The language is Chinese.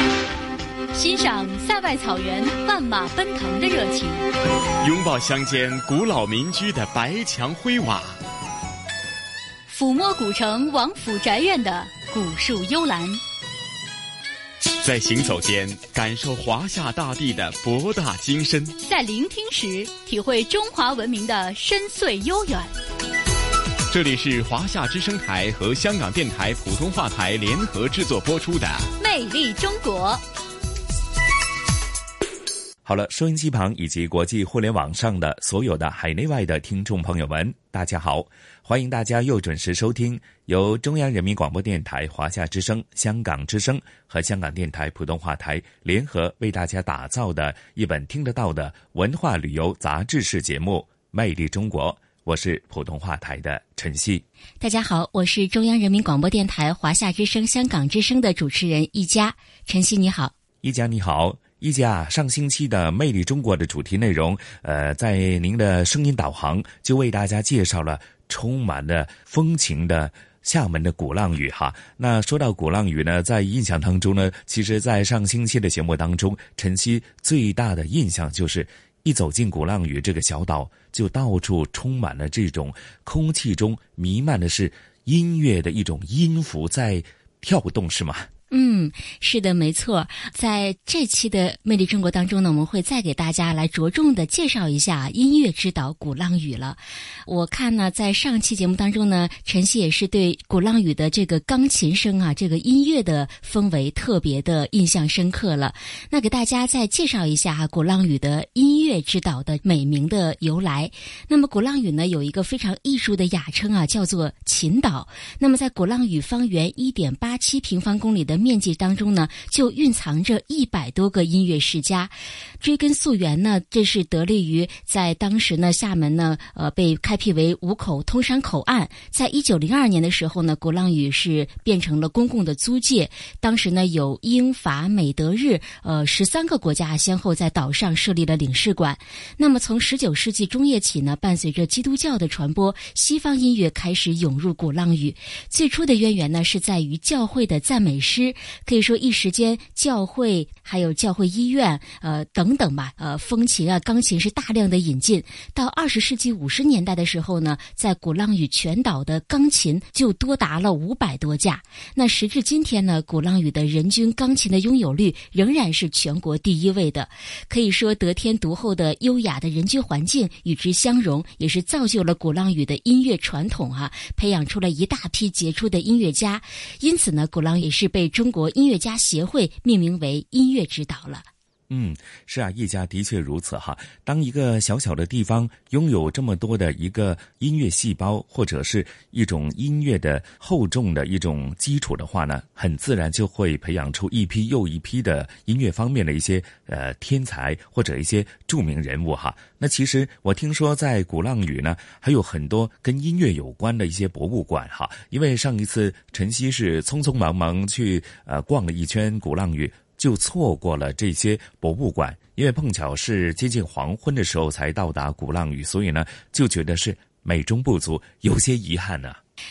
欣赏塞外草原万马奔腾的热情，拥抱乡间古老民居的白墙灰瓦，抚摸古城王府宅院的古树幽兰，在行走间感受华夏大地的博大精深，在聆听时体会中华文明的深邃悠远。这里是华夏之声台和香港电台普通话台联合制作播出的《魅力中国》。好了，收音机旁以及国际互联网上的所有的海内外的听众朋友们，大家好！欢迎大家又准时收听由中央人民广播电台华夏之声、香港之声和香港电台普通话台联合为大家打造的一本听得到的文化旅游杂志式节目《魅力中国》。我是普通话台的陈曦。大家好，我是中央人民广播电台华夏之声、香港之声的主持人一佳。陈曦你好，一佳你好，一佳。上星期的《魅力中国》的主题内容，呃，在您的声音导航就为大家介绍了充满了风情的厦门的鼓浪屿哈。那说到鼓浪屿呢，在印象当中呢，其实，在上星期的节目当中，晨曦最大的印象就是。一走进鼓浪屿这个小岛，就到处充满了这种空气中弥漫的是音乐的一种音符在跳动，是吗？嗯，是的，没错。在这期的《魅力中国》当中呢，我们会再给大家来着重的介绍一下音乐之岛鼓浪屿了。我看呢，在上期节目当中呢，晨曦也是对鼓浪屿的这个钢琴声啊，这个音乐的氛围特别的印象深刻了。那给大家再介绍一下鼓浪屿的音乐之岛的美名的由来。那么，鼓浪屿呢有一个非常艺术的雅称啊，叫做琴岛。那么，在鼓浪屿方圆一点八七平方公里的面积当中呢，就蕴藏着一百多个音乐世家。追根溯源呢，这是得力于在当时呢，厦门呢，呃，被开辟为五口通商口岸。在一九零二年的时候呢，鼓浪屿是变成了公共的租界。当时呢，有英法美德日，呃，十三个国家先后在岛上设立了领事馆。那么，从十九世纪中叶起呢，伴随着基督教的传播，西方音乐开始涌入鼓浪屿。最初的渊源呢，是在于教会的赞美诗。可以说，一时间教会还有教会医院，呃等等吧，呃，风琴啊、钢琴是大量的引进。到二十世纪五十年代的时候呢，在鼓浪屿全岛的钢琴就多达了五百多架。那时至今天呢，鼓浪屿的人均钢琴的拥有率仍然是全国第一位的。可以说，得天独厚的优雅的人居环境与之相融，也是造就了鼓浪屿的音乐传统啊，培养出了一大批杰出的音乐家。因此呢，鼓浪屿是被中国音乐家协会命名为音乐指导了。嗯，是啊，一家的确如此哈。当一个小小的地方拥有这么多的一个音乐细胞，或者是一种音乐的厚重的一种基础的话呢，很自然就会培养出一批又一批的音乐方面的一些呃天才或者一些著名人物哈。那其实我听说在鼓浪屿呢，还有很多跟音乐有关的一些博物馆哈。因为上一次晨曦是匆匆忙忙去呃逛了一圈鼓浪屿。就错过了这些博物馆，因为碰巧是接近黄昏的时候才到达鼓浪屿，所以呢就觉得是美中不足，有些遗憾呢。